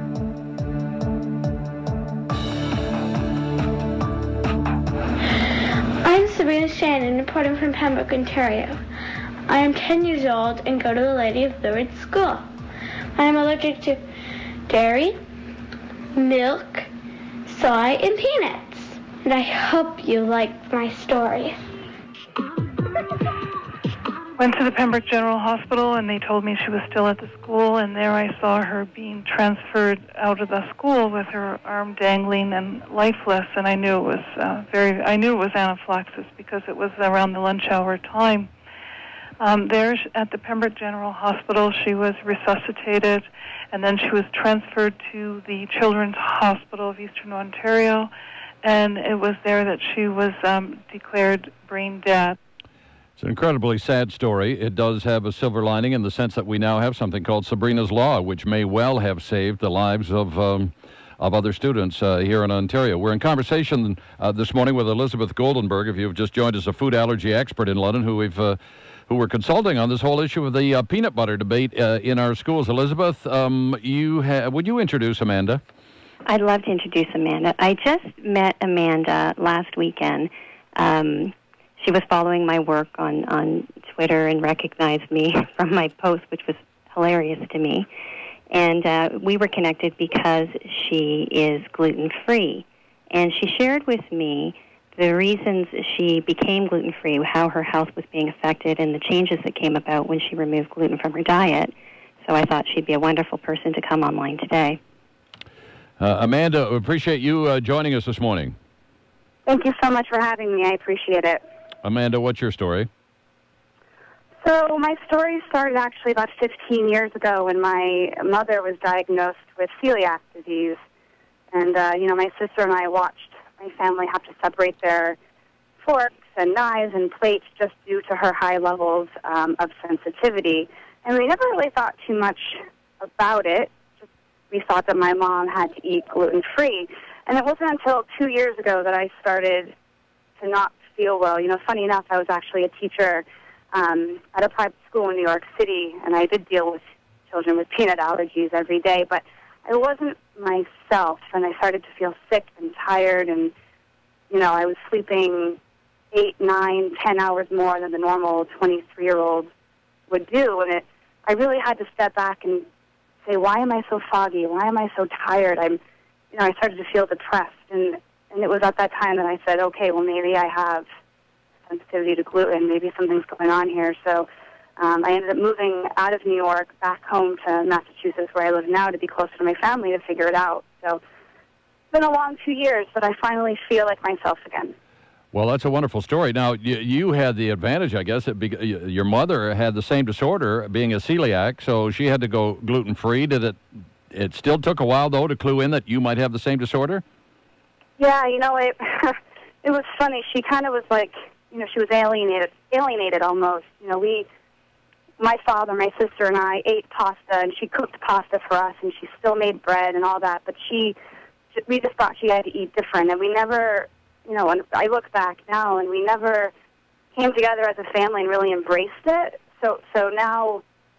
I'm Sabrina Shannon, reporting from Pembroke, Ontario. I am 10 years old and go to the Lady of Lourdes School. I am allergic to dairy, milk, soy, and peanuts. And I hope you like my story. Went to the Pembroke General Hospital and they told me she was still at the school and there I saw her being transferred out of the school with her arm dangling and lifeless and I knew it was uh, very I knew it was anaphylaxis because it was around the lunch hour time. Um, there at the Pembroke General Hospital she was resuscitated and then she was transferred to the Children's Hospital of Eastern Ontario and it was there that she was um, declared brain dead. It's an incredibly sad story. It does have a silver lining in the sense that we now have something called Sabrina's Law, which may well have saved the lives of. Um, of other students uh, here in Ontario. We're in conversation uh, this morning with Elizabeth Goldenberg. If you've just joined us, a food allergy expert in London, who we've uh, who we're consulting on this whole issue of the uh, peanut butter debate uh, in our schools. Elizabeth, um, you ha- would you introduce Amanda? I'd love to introduce Amanda. I just met Amanda last weekend. Um, she was following my work on, on Twitter and recognized me from my post, which was hilarious to me. And uh, we were connected because she is gluten free. And she shared with me the reasons she became gluten free, how her health was being affected, and the changes that came about when she removed gluten from her diet. So I thought she'd be a wonderful person to come online today. Uh, Amanda, appreciate you uh, joining us this morning. Thank you so much for having me. I appreciate it. Amanda, what's your story? So, my story started actually about 15 years ago when my mother was diagnosed with celiac disease. And, uh, you know, my sister and I watched my family have to separate their forks and knives and plates just due to her high levels um, of sensitivity. And we never really thought too much about it. Just, we thought that my mom had to eat gluten free. And it wasn't until two years ago that I started to not feel well. You know, funny enough, I was actually a teacher um, at a private school in New York City, and I did deal with children with peanut allergies every day, but I wasn't myself, and I started to feel sick and tired, and you know, I was sleeping eight, nine, ten hours more than the normal 23-year-old would do, and it, I really had to step back and say, why am I so foggy? Why am I so tired? I'm, you know, I started to feel depressed, and and it was at that time that I said, okay, well, maybe I have sensitivity to gluten. Maybe something's going on here. So um, I ended up moving out of New York back home to Massachusetts, where I live now, to be closer to my family to figure it out. So it's been a long two years, but I finally feel like myself again. Well, that's a wonderful story. Now, you, you had the advantage, I guess, that be, your mother had the same disorder, being a celiac, so she had to go gluten free. Did it? It still took a while, though, to clue in that you might have the same disorder. Yeah, you know, it it was funny. She kind of was like, you know, she was alienated, alienated almost. You know, we, my father, my sister, and I ate pasta, and she cooked pasta for us, and she still made bread and all that. But she, we just thought she had to eat different, and we never, you know, and I look back now, and we never came together as a family and really embraced it. So, so now